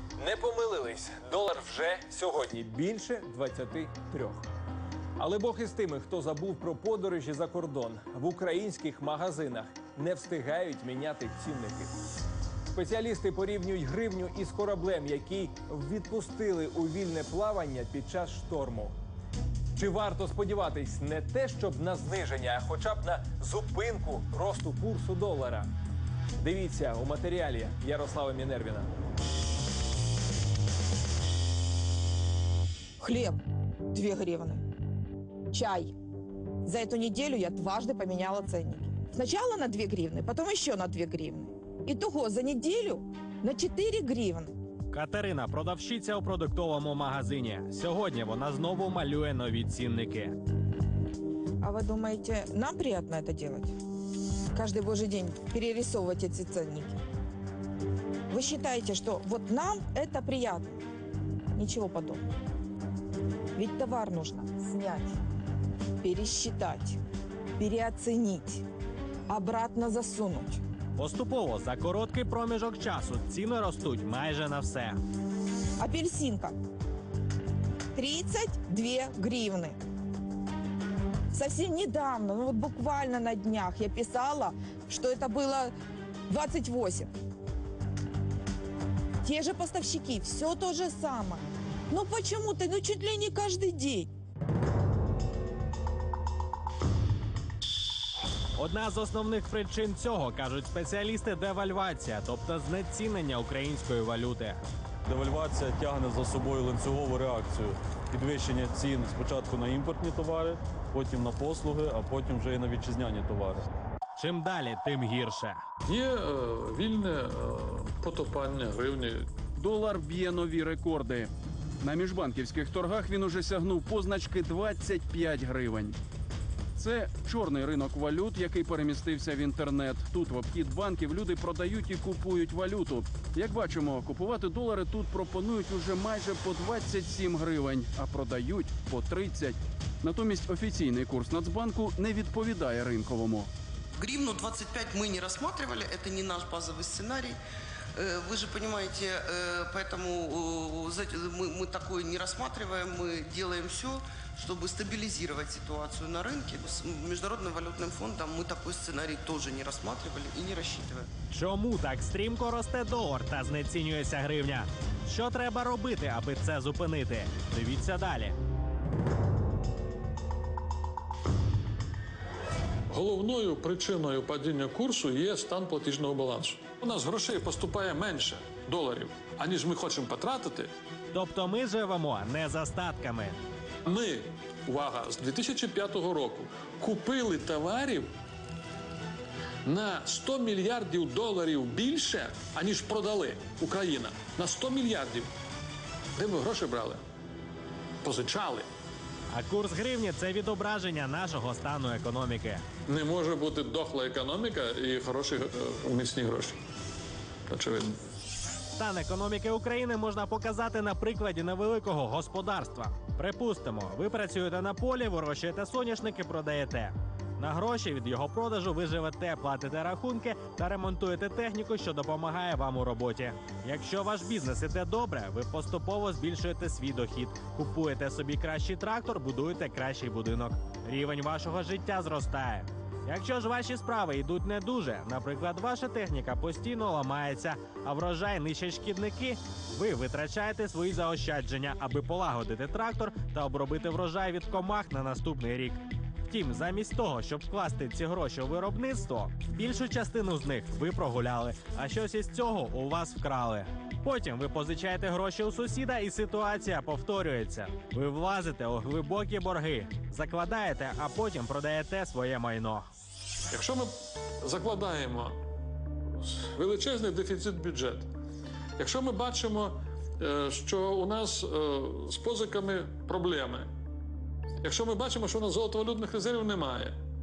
Не помилились. Долар вже сьогодні більше 23. Але Бог із тими, хто забув про подорожі за кордон в українських магазинах, не встигають міняти цінники. Спеціалісти порівнюють гривню із кораблем, який відпустили у вільне плавання під час шторму. Чи варто сподіватись не те, щоб на зниження, а хоча б на зупинку росту курсу долара? Дивіться у матеріалі Ярослава Мінервіна. Хліб 2 гривны. Чай. За эту неделю я дважды поменяла ценники. Сначала на 2 гривны, потом еще на 2 гривны. Итого за неделю на 4 гривны. Катерина продавщиця у продуктовому магазині. Сьогодні вона знову малює нові цінники. А ви думаєте, нам приємно це робити? Каждый божий день перерисовывать эти ценники. Вы считаете, что вот нам это приятно? Ничего подобного. Ведь товар нужно снять, пересчитать, переоценить, обратно засунуть. Поступово за короткий проміжок часу ціни ростуть майже на все. Апельсинка. 32 гривны. Совсем недавно, ну вот буквально на днях я писала, что это было 28. Те же поставщики, все то же самое. Ну почему ты? Ну чуть ли не каждый день. Одна з основних причин цього кажуть спеціалісти девальвація, тобто знецінення української валюти. Девальвація тягне за собою ланцюгову реакцію. Підвищення цін спочатку на імпортні товари, потім на послуги, а потім вже і на вітчизняні товари. Чим далі, тим гірше. Є е, вільне е, потопання гривні. Долар б'є нові рекорди. На міжбанківських торгах він уже сягнув позначки 25 гривень. Це чорний ринок валют, який перемістився в інтернет. Тут в обхід банків люди продають і купують валюту. Як бачимо, купувати долари тут пропонують уже майже по 27 гривень, а продають по 30. Натомість офіційний курс Нацбанку не відповідає ринковому. Грівну 25 ми не розглядали, це не наш базовий сценарій. Э, вы же понимаете, э, поэтому э, мы такое не рассматриваем, мы делаем все, чтобы стабилизировать ситуацию на рынке. С Міжнародним валютним фондом ми такой сценарій теж не рассматривали і не рассчитываем. Чому так стрімко росте долар та знецінюється гривня? Що треба робити, аби це зупинити? Дивіться далі. Головною причиною падіння курсу є стан платіжного балансу. У нас грошей поступає менше доларів, аніж ми хочемо потратити. Тобто ми живемо не за статками. Ми, увага, з 2005 року купили товарів на 100 мільярдів доларів більше, аніж продали Україна. На 100 мільярдів. Де ми гроші брали? Позичали. А курс гривні це відображення нашого стану економіки. Не може бути дохла економіка і хороші е, міцні гроші. Очевидно. Стан економіки України можна показати на прикладі невеликого господарства. Припустимо, ви працюєте на полі, вирощуєте соняшники, продаєте. На гроші від його продажу ви живете, платите рахунки та ремонтуєте техніку, що допомагає вам у роботі. Якщо ваш бізнес іде добре, ви поступово збільшуєте свій дохід, купуєте собі кращий трактор, будуєте кращий будинок. Рівень вашого життя зростає. Якщо ж ваші справи йдуть не дуже, наприклад, ваша техніка постійно ламається, а врожай нищать шкідники, ви витрачаєте свої заощадження, аби полагодити трактор та обробити врожай від комах на наступний рік. Втім, замість того, щоб вкласти ці гроші у виробництво, більшу частину з них ви прогуляли, а щось із цього у вас вкрали. Потім ви позичаєте гроші у сусіда, і ситуація повторюється. Ви влазите у глибокі борги, закладаєте, а потім продаєте своє майно. Якщо ми закладаємо величезний дефіцит бюджету, якщо ми бачимо, е, що у нас е, з позиками проблеми, якщо ми бачимо, що у нас золотовалютних резервів немає,